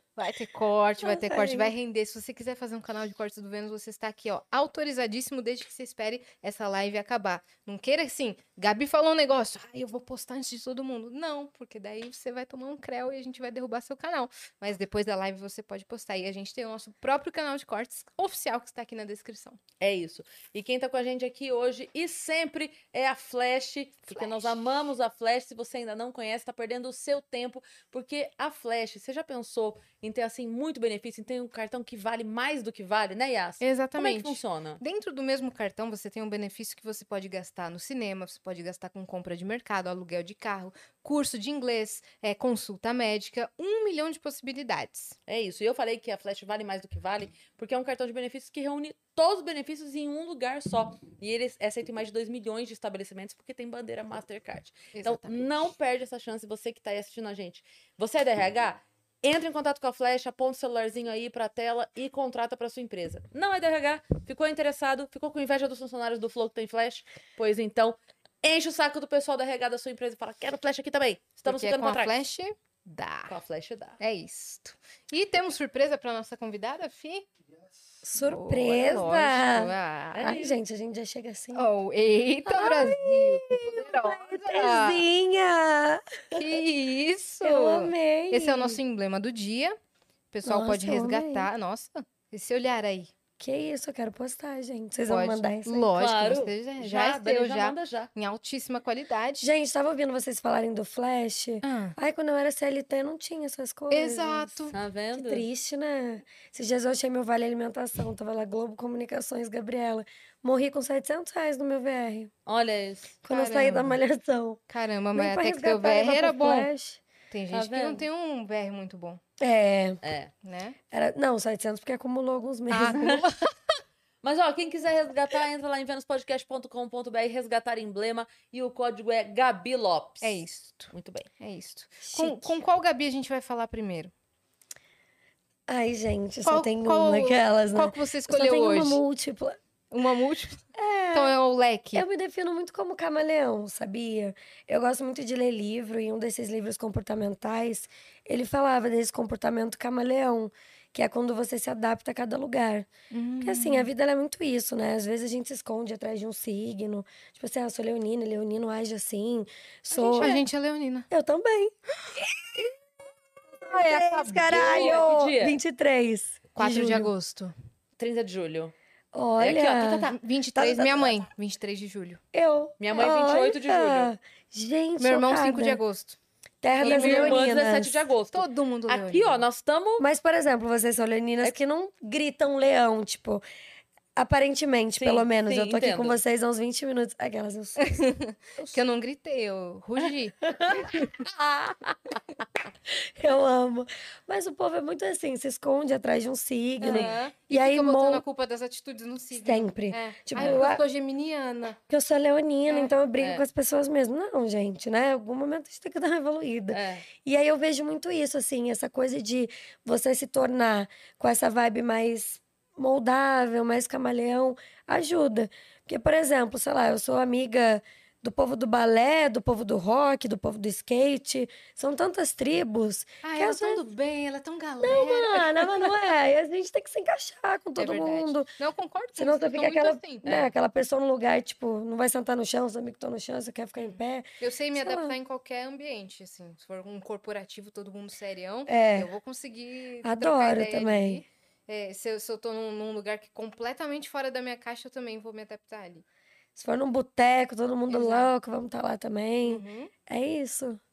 Vai ter corte, vai ter corte, vai render. Se você quiser fazer um canal de cortes do Vênus, você está aqui, ó, autorizadíssimo desde que você espere essa live acabar. Não queira assim, Gabi falou um negócio, ah, eu vou postar antes de todo mundo. Não, porque daí você vai tomar um creu e a gente vai derrubar seu canal. Mas depois da live você pode postar. E a gente tem o nosso próprio canal de cortes oficial que está aqui na descrição. É isso. E quem tá com a gente aqui hoje e sempre é a Flash, porque nós Flash. amamos a Flash. Se você ainda não conhece, tá perdendo o seu tempo, porque a Flash, você já pensou em ter assim muito benefício, em ter um cartão que vale mais do que vale, né, Yas? Como é Exatamente. que funciona? Dentro do mesmo cartão, você tem um benefício que você pode gastar no cinema, você pode gastar com compra de mercado, aluguel de carro, curso de inglês, é, consulta médica, um milhão de possibilidades. É isso. E eu falei que a Flash vale mais do que vale, porque é um cartão de benefícios que reúne todos os benefícios em um lugar só. E eles é aceito em mais de 2 milhões de estabelecimentos, porque tem bandeira Mastercard. Então, Exatamente. não perde essa chance, você que tá aí assistindo a gente. Você é da RH? Entra em contato com a Flash, aponta o celularzinho aí pra tela e contrata pra sua empresa. Não é da RH? Ficou interessado? Ficou com inveja dos funcionários do Flow que tem Flash? Pois então, enche o saco do pessoal da RH da sua empresa e fala: quero Flash aqui também. Estamos Porque ficando com a trás. Flash, dá. Com a Flash dá. É isto. E temos surpresa para nossa convidada, Fi? Surpresa! Lógico. Ah. Ai, gente, a gente já chega assim. Oh, eita, Brasil! Poderosa! Prezinha! Que isso! Eu amei! Esse é o nosso emblema do dia. O pessoal pode Nossa, amei. resgatar. Nossa, esse olhar aí. Que isso, eu quero postar, gente. Vocês Pode. vão mandar isso aí? Lógico, Claro. você já, já, Já, já já, manda já. em altíssima qualidade. Gente, tava ouvindo vocês falarem do Flash. Ah, Ai, quando eu era CLT, não tinha essas coisas. exato. Tá Que vendo? triste, né? Esses dias eu achei meu Vale Alimentação. Tava lá, Globo Comunicações, Gabriela. Morri com 700 reais no meu VR. Olha isso. Quando eu saí da Caramba. malhação. Caramba, mas até que teu resgatar, VR era bom. Flash. Tem Tá gente que não tem um VR muito bom, É, É. né? era... Não, 700 porque acumulou alguns meses. Ah, acumula- Mas, ó, quem quiser resgatar, entra lá em venuspodcast.com.br, resgatar emblema e o código é Gabi Lopes. é isso. Muito bem. É isso. Com, com qual Gabi a gente vai falar primeiro? Ai, gente, Qual- só tem qual- uma daquelas, né? Qual que você Eu só escolheu tenho hoje? uma múltipla. Uma múltipla? Então é o leque. Eu me defino muito como camaleão, sabia? Eu gosto muito de ler livro, e um desses livros comportamentais, ele falava desse comportamento camaleão, que é quando você se adapta a cada lugar. Porque assim, a vida ela é muito isso, né? Às vezes a gente se esconde atrás de um signo. Tipo assim, ah, sou leonina, leonino age assim. Sou. A gente é leonina. Eu também. Ah, é caralho! Que dia? 23. 4 de, julho. agosto. 30 de julho. Olha, É aqui, ó, tá, tá, tá. 23, Tá, tá, minha tá. mãe. 23 de julho. eu. Minha mãe, 28 de julho. Olha, Gente, Meu irmão, 5 chocada. de agosto. Terra E das minha irmã, leoninas. 17 de agosto. Todo mundo Aqui, ó, nós estamos... Mas, por exemplo, vocês são leoninas que não gritam leão, tipo... Aparentemente, Sim, pelo menos. sim, eu tô aqui com entendo. vocês há uns 20 minutos. Aquelas, eu sou. Que eu não gritei, eu rugi. eu amo. Mas o povo é muito assim, se esconde atrás de um signo. Aham. E aí, Fica botando mon- a culpa das atitudes no signo. sempre. É. Tipo, Ai, porque a- eu sou geminiana. Que eu sou leonina, É, então eu brigo é. com as pessoas mesmo. Não, gente, né? Em algum momento a gente tem que dar uma evoluída. É. E aí eu vejo muito isso, assim, essa coisa de você se tornar com essa vibe mais moldável, mais camaleão, ajuda. Porque, por exemplo, sei lá, eu sou amiga do povo do balé, do povo do rock, do povo do skate. São tantas tribos. Ai, Que ela é tudo bem, ela é tão galera. Mano, mas não é. E a gente tem que se encaixar com todo É mundo. Não, eu concordo com Senão você, fica aquela, assim. né, aquela pessoa no lugar, tipo, não vai sentar no chão, os amigos estão no chão, você quer ficar em pé. Eu sei me Sei lá. adaptar em qualquer ambiente, assim. Se for um corporativo, todo mundo serião, É. eu vou conseguir Adoro também. É, se, eu, se eu tô num, num lugar que é completamente fora da minha caixa, eu também vou me adaptar ali. Se for num boteco, todo mundo Exato. louco, vamos estar lá também. Uhum. É isso.